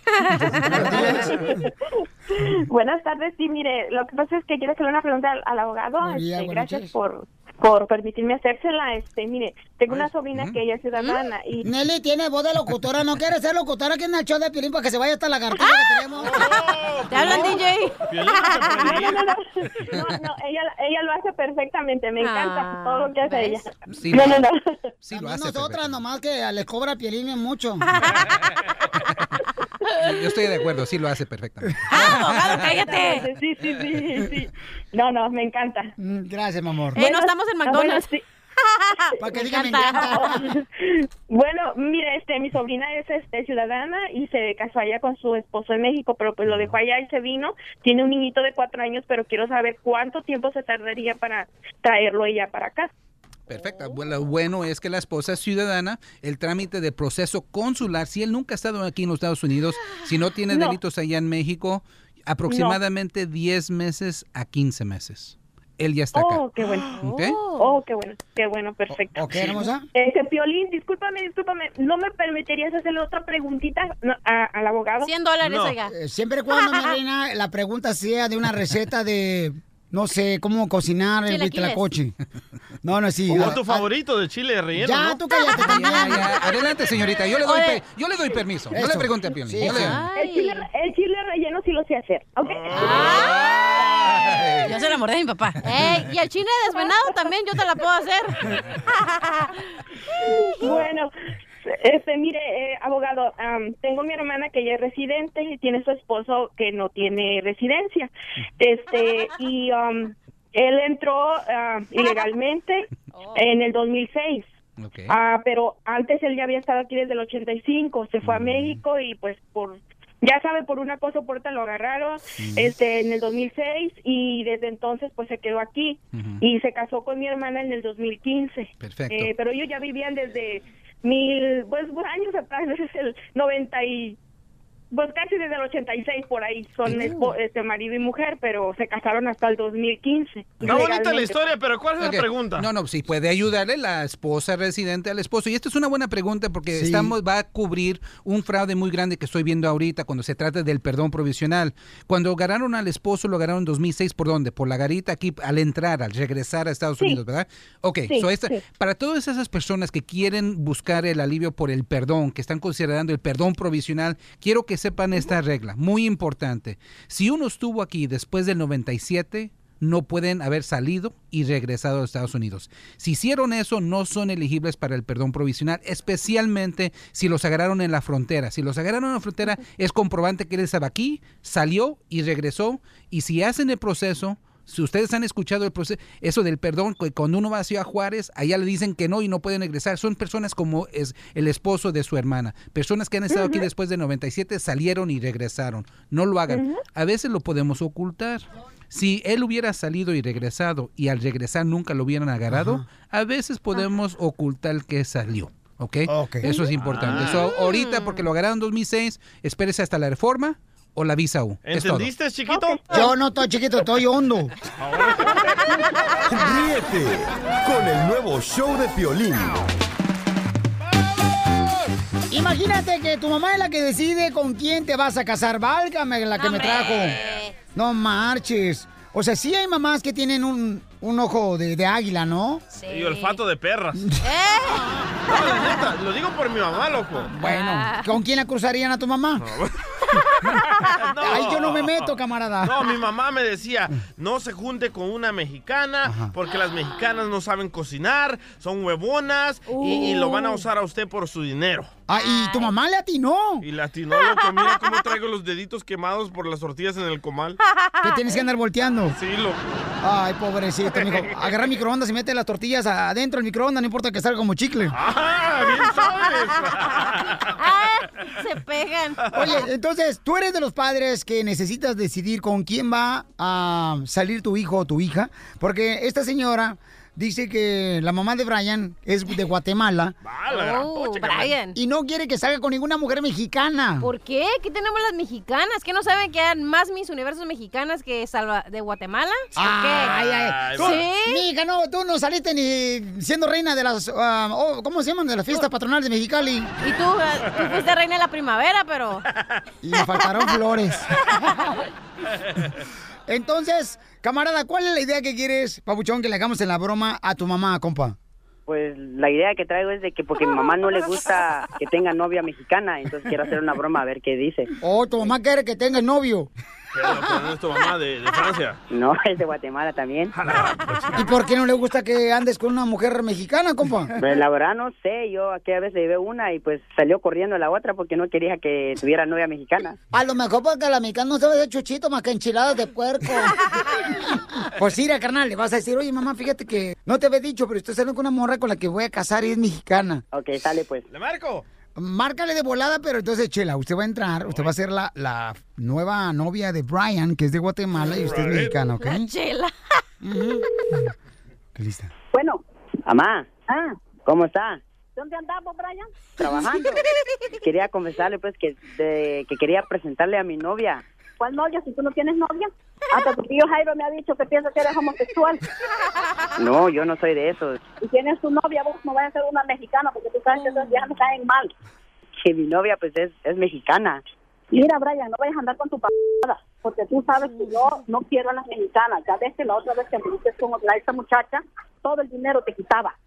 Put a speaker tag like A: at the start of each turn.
A: Buenas tardes, sí, mire, lo que pasa es que quiero hacerle una pregunta al, al abogado. Buen día, Este, buenas gracias noches. por, por permitirme hacérsela. Este, mire, tengo una sobrina que ella es ciudadana y...
B: Mm. Nelly tiene voz de locutora, ¿no quiere ser locutora aquí en el show de Piolín para que se vaya hasta la garganta que tenemos?
A: ¿Te hablan, DJ?
B: ¡Ah! ¡Oh! Piolín
A: no, no, no, no, no, ella, ella lo hace perfectamente, me encanta todo lo que hace ella.
B: Sí,
A: no, no, no.
B: También nosotras nomás que les cobra Piolín bien mucho.
C: Yo estoy de acuerdo, sí lo hace perfectamente.
A: cállate! Sí, sí, sí, sí. No, no, me encanta.
B: Gracias, mi
D: Eh,
B: amor.
A: Bueno, ah, bueno, sí.
B: Para que
A: Me
B: digan, me
A: encanta. Bueno, mire, este, mi sobrina es este ciudadana y se casó allá con su esposo en México, pero pues lo dejó allá y se vino. Tiene un niñito de cuatro años, pero quiero saber cuánto tiempo se tardaría para traerlo ella para acá.
C: Perfecta. Bueno, Lo bueno es que la esposa es ciudadana, el trámite de proceso consular, si él nunca ha estado aquí en los Estados Unidos, si no tiene
A: No.
C: delitos allá en México, aproximadamente 10 meses a 15 meses. Él ya está acá.
A: Oh, qué bueno.
C: ¿Ok?
A: Oh, qué bueno, qué bueno, perfecto.
C: ok, hermosa.
A: Este, Piolín, discúlpame, discúlpame, ¿no me permitirías hacerle otra preguntita no, a- al abogado? 100
B: Eh, siempre y cuando, mi reina, la pregunta sea de una receta de, no sé, cómo cocinar el
E: Chilaquiles.
B: huitlacoche. No, no, sí.
E: O
B: a-
E: tu
B: a-
E: favorito de chile relleno,
B: Ya,
E: ¿no?
B: tú cállate también.
C: Adelante, señorita. Yo le doy,
A: Oye.
C: pe- yo le doy permiso. No le
A: Eso.
C: pregunte a Piolín.
A: Sí,
C: Yo le-
A: sí. El chile, el chile relleno sí lo sé hacer, ¿ok?
F: Yo se la mordé a mi papá. Ey, y el chile desvenado también yo te la puedo hacer.
A: Bueno, este, mire, eh, abogado, am, tengo mi hermana que ella es residente y tiene su esposo que no tiene residencia. Este, y am, él entró am, ilegalmente en el 2006. Ah, pero antes él ya había estado aquí desde el 85, se
E: Mm.
A: fue a México y pues por ya sabe por una cosa o por otra lo agarraron este en el 2006 y desde entonces pues se quedó aquí y se casó con mi hermana en el 2015.
C: Perfecto.
A: Eh, pero ellos ya vivían desde mil pues bueno, años atrás, desde el 90 y pues casi desde el 86 por ahí son espo- este marido y mujer, pero se casaron hasta el 2015.
E: Está bonita la
A: legalmente.
E: historia, pero ¿cuál es
C: Ok.
E: la pregunta?
C: No, no, si puede ayudarle la esposa residente al esposo. Y esto es una buena pregunta porque
E: Sí.
C: estamos va a cubrir un fraude muy grande que estoy viendo ahorita cuando se trata del perdón provisional. Cuando agarraron al esposo, lo agarraron en 2006, ¿por dónde? Por la garita aquí al entrar, al regresar a Estados Unidos, ¿verdad? Ok,
G: Sí,
C: so esta-
G: sí.
C: para todas esas personas que quieren buscar el alivio por el perdón, que están considerando el perdón provisional, quiero que sepan esta regla, muy importante. Si uno estuvo aquí después del 97, no pueden haber salido y regresado a Estados Unidos. Si hicieron eso, no son elegibles para el perdón provisional, especialmente si los agarraron en la frontera. Si los agarraron en la frontera, es comprobante que él estaba aquí, salió y regresó. Y si hacen el proceso, si ustedes han escuchado el proceso, eso del perdón, que cuando uno va a Ciudad Juárez, allá le dicen que no y no pueden regresar. Son personas como es el esposo de su hermana, personas que han estado aquí después de 97, salieron y regresaron. No lo hagan. A veces lo podemos ocultar. Si él hubiera salido y regresado y al regresar nunca lo hubieran agarrado, a veces podemos ocultar que salió. ¿Ok? Eso es importante.
E: Ah.
C: So, ahorita, porque lo agarraron en 2006, espérese hasta la reforma o la visa U. Es todo.
E: ¿Entendiste, chiquito?
B: Yo no estoy chiquito, estoy hondo.
H: Ríete con el nuevo show de Piolín.
B: Imagínate que tu mamá es la que decide con quién te vas a casar. Válgame la que me trajo. No marches. O sea, sí hay mamás que tienen un, un ojo de, de águila, ¿no?
E: Y olfato de perras.
B: Eh.
E: No, la neta, lo digo por mi mamá, loco. Ah.
B: Bueno, ¿con quién la cruzarían a tu mamá? Ahí yo no me meto, camarada.
E: No, mi mamá me decía, no se junte con una mexicana porque las mexicanas no saben cocinar, son huevonas y, y lo van a usar a usted por su dinero.
B: Uh. Ah, y tu mamá le atinó.
E: Y latino, loco, mira cómo traigo los deditos quemados por las tortillas en el comal.
B: Que tienes que andar volteando.
E: Sí, loco.
B: Ay, pobrecito, mijo. Agarra el microondas y mete las tortillas adentro del microondas, no importa que salga como chicle.
E: Ah, bien sabes.
F: Ah, Se pegan.
B: Oye, eh, entonces, tú eres de los padres que necesitas decidir con quién va a salir tu hijo o tu hija, porque esta señora dice que la mamá de Brian es de Guatemala.
E: la gran
F: Oh, pocha, carnal. Brian.
B: Y no quiere que salga con ninguna mujer mexicana.
F: ¿Por qué? ¿Qué tenemos las mexicanas? ¿Que no saben que hay más mis universos mexicanas que salva de Guatemala? ¿O qué?
B: Ay, ay, tú,
F: ¿Sí?
B: Ah, Mija, no, tú no saliste ni siendo reina de las, ah, oh, ¿cómo se llaman? De las fiestas patronales de Mexicali.
F: Y tú, eh, tú fuiste reina de la primavera, pero...
B: Y me faltaron flores. Entonces, camarada, ¿cuál es la idea que quieres, Papuchón, que le hagamos en la broma a tu mamá, compa?
G: Pues la idea que traigo es de que porque mi mamá no le gusta que tenga novia mexicana, entonces quiero hacer una broma a ver qué dice.
B: Oh, tu mamá quiere que tengas novio.
E: Pero, pero no es tu mamá pues, de, de Francia.
G: No, es de Guatemala también.
B: ¿Y por qué no le gusta que andes con una mujer mexicana, compa?
G: Pues la verdad no sé, yo aquella vez le llevé una y pues salió corriendo la otra porque no quería que tuviera novia mexicana.
B: A lo mejor porque la mexicana no sabe de chuchito más que enchiladas de puerco. pues mira, carnal, le vas a decir, oye, mamá, fíjate que no te había dicho, pero estoy saliendo con una morra con la que voy a casar y es mexicana.
G: Ok, sale pues.
E: ¡Le marco!
B: Márcale de volada, pero entonces, Chela, usted va a entrar, usted va a ser la, la nueva novia de Brian, que es de Guatemala y usted es
G: Right.
B: mexicana, ¿ok?
F: Chela.
G: Bueno, mamá, ¿cómo está?
I: ¿Dónde andamos, Brian?
G: Trabajando. Quería confesarle pues que, de- que quería presentarle a mi novia.
I: ¿Cuál novia? Si tú no tienes novia. Hasta tu tío Jairo me ha dicho que piensa que eres homosexual.
G: No, yo no soy de esos.
I: Si tienes tu novia, vos no vayas a ser una mexicana porque tú sabes que esas viejas me caen mal.
G: Que mi novia pues es, es mexicana.
I: Mira, Brian, no vayas a andar con tu papada porque tú sabes que yo no quiero a las mexicanas. Ya ves que la otra vez que me dices con otra esta muchacha, todo el dinero te quitaba.